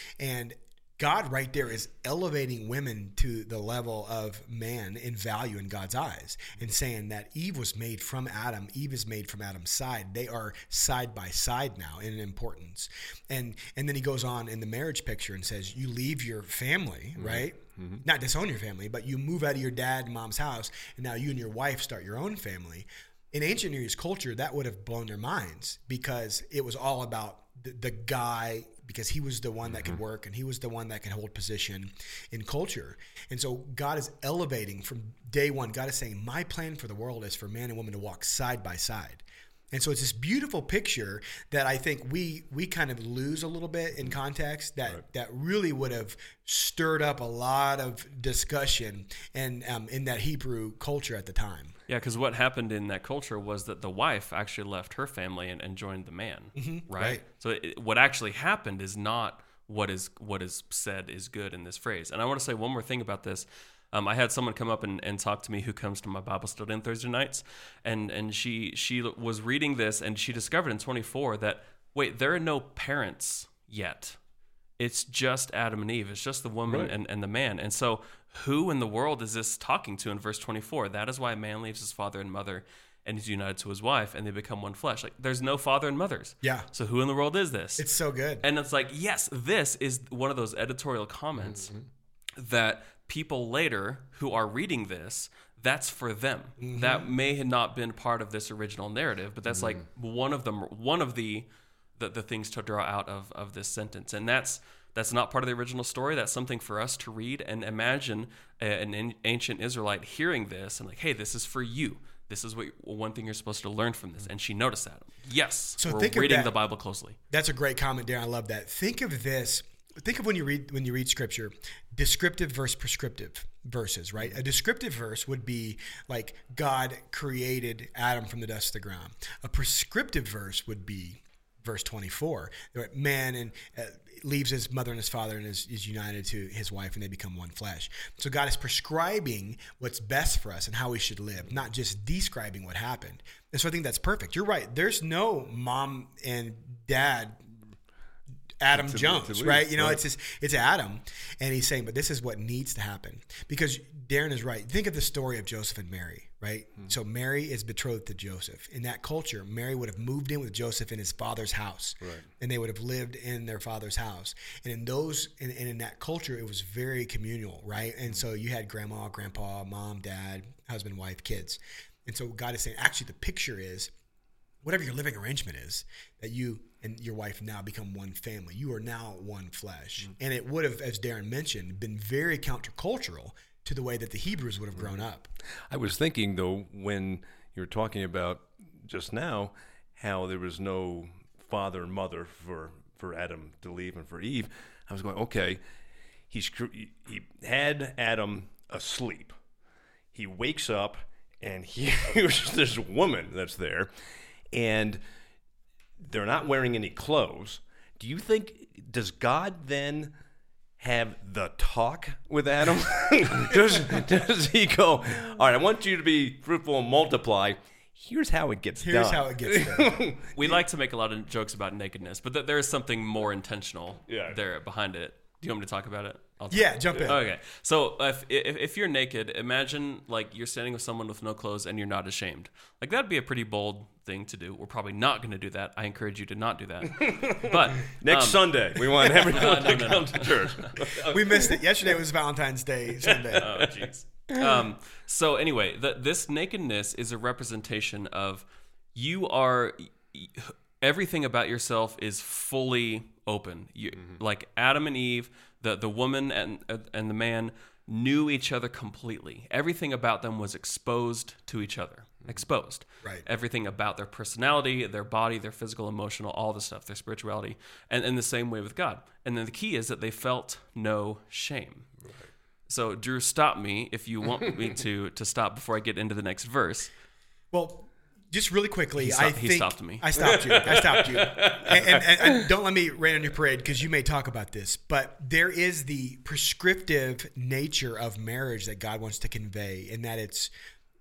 and God right there is elevating women to the level of man in value in God's eyes and saying that Eve was made from Adam, Eve is made from Adam's side. They are side by side now in importance. And and then he goes on in the marriage picture and says you leave your family, mm-hmm. right? Mm-hmm. Not disown your family, but you move out of your dad and mom's house and now you and your wife start your own family. In ancient Near East culture, that would have blown their minds because it was all about the, the guy because he was the one that could work and he was the one that could hold position in culture. And so God is elevating from day one. God is saying, My plan for the world is for man and woman to walk side by side. And so it's this beautiful picture that I think we we kind of lose a little bit in context that that really would have stirred up a lot of discussion and um, in that Hebrew culture at the time. Yeah, because what happened in that culture was that the wife actually left her family and, and joined the man, right? right. So it, what actually happened is not what is what is said is good in this phrase. And I want to say one more thing about this. Um, I had someone come up and, and talk to me who comes to my Bible study on Thursday nights, and and she she was reading this and she discovered in 24 that wait there are no parents yet. It's just Adam and Eve. It's just the woman Right. and, and the man. And so, who in the world is this talking to in verse 24? That is why a man leaves his father and mother and is united to his wife, and they become one flesh. Like, there's no father and mothers. Yeah. So, who in the world is this? It's so good. and it's like, yes, this is one of those editorial comments mm-hmm. that people later who are reading this, that's for them. Mm-hmm. That may have not been part of this original narrative, but that's like mm-hmm. one of them, one of the, the the things to draw out of of this sentence, and that's that's not part of the original story. That's something for us to read and imagine a- an an ancient Israelite hearing this and like, hey, this is for you. This is what one thing you're supposed to learn from this, and she noticed that. Yes, So we're reading that- the Bible closely. That's a great comment, Darren. I love that. Think of this. Think of when you read when you read scripture, descriptive versus prescriptive verses, right? A descriptive verse would be like God created Adam from the dust of the ground. A prescriptive verse would be verse 24 where man and uh, leaves his mother and his father and is, is united to his wife and they become one flesh. So god is prescribing what's best for us and how we should live not just describing what happened. And so i think that's perfect. You're right. There's no mom and dad Adam to- Jones, to right? You know, right. it's just, it's Adam, and he's saying, but this is what needs to happen. Because Darren is right. Think of the story of Joseph and Mary, right? Hmm. So Mary is betrothed to Joseph. In that culture, Mary would have moved in with Joseph in his father's house, Right. and they would have lived in their father's house. And in those, and, and in that culture, it was very communal, right? And so you had grandma, grandpa, mom, dad, husband, wife, kids. And so God is saying, actually, the picture is whatever your living arrangement is, that you and your wife now become one family. You are now one flesh. And it would have, as Darren mentioned, been very countercultural to the way that the Hebrews would have grown up. I was thinking though when you were talking about just now how there was no father and mother for for Adam to leave and for Eve. I was going, okay, he's he had Adam asleep. He wakes up and he, here's this woman that's there, and they're not wearing any clothes. Do you think does God then have the talk with Adam? does, does he go, all right, I want you to be fruitful and multiply. Here's how it gets Here's done. how it gets done. We like to make a lot of jokes about nakedness, but th- there is something more intentional Yeah. there behind it. Do you want me to talk about it? I'll talk. yeah, jump in. Okay. So if, if if you're naked, imagine like you're standing with someone with no clothes and you're not ashamed. Like that'd be a pretty bold thing to do. We're probably not going to do that. I encourage you to not do that. But Next um, Sunday, we want everyone no, to no, come no. to church. We missed it. Yesterday was Valentine's Day Sunday. oh jeez. Um, so anyway, the, this nakedness is a representation of you are everything about yourself is fully open. You, Like Adam and Eve, the the woman and and the man knew each other completely. Everything about them was exposed to each other. Exposed. Right. Everything about their personality, their body, their physical, emotional, all the stuff, their spirituality, and in the same way with God. And then the key is that they felt no shame. So, Drew, stop me if you want me to to stop before I get into the next verse. Well, just really quickly, stopped- I he stopped me. I stopped you. I stopped you. And, and, and, and don't let me rain on your parade because you may talk about this, but there is the prescriptive nature of marriage that God wants to convey, in that it's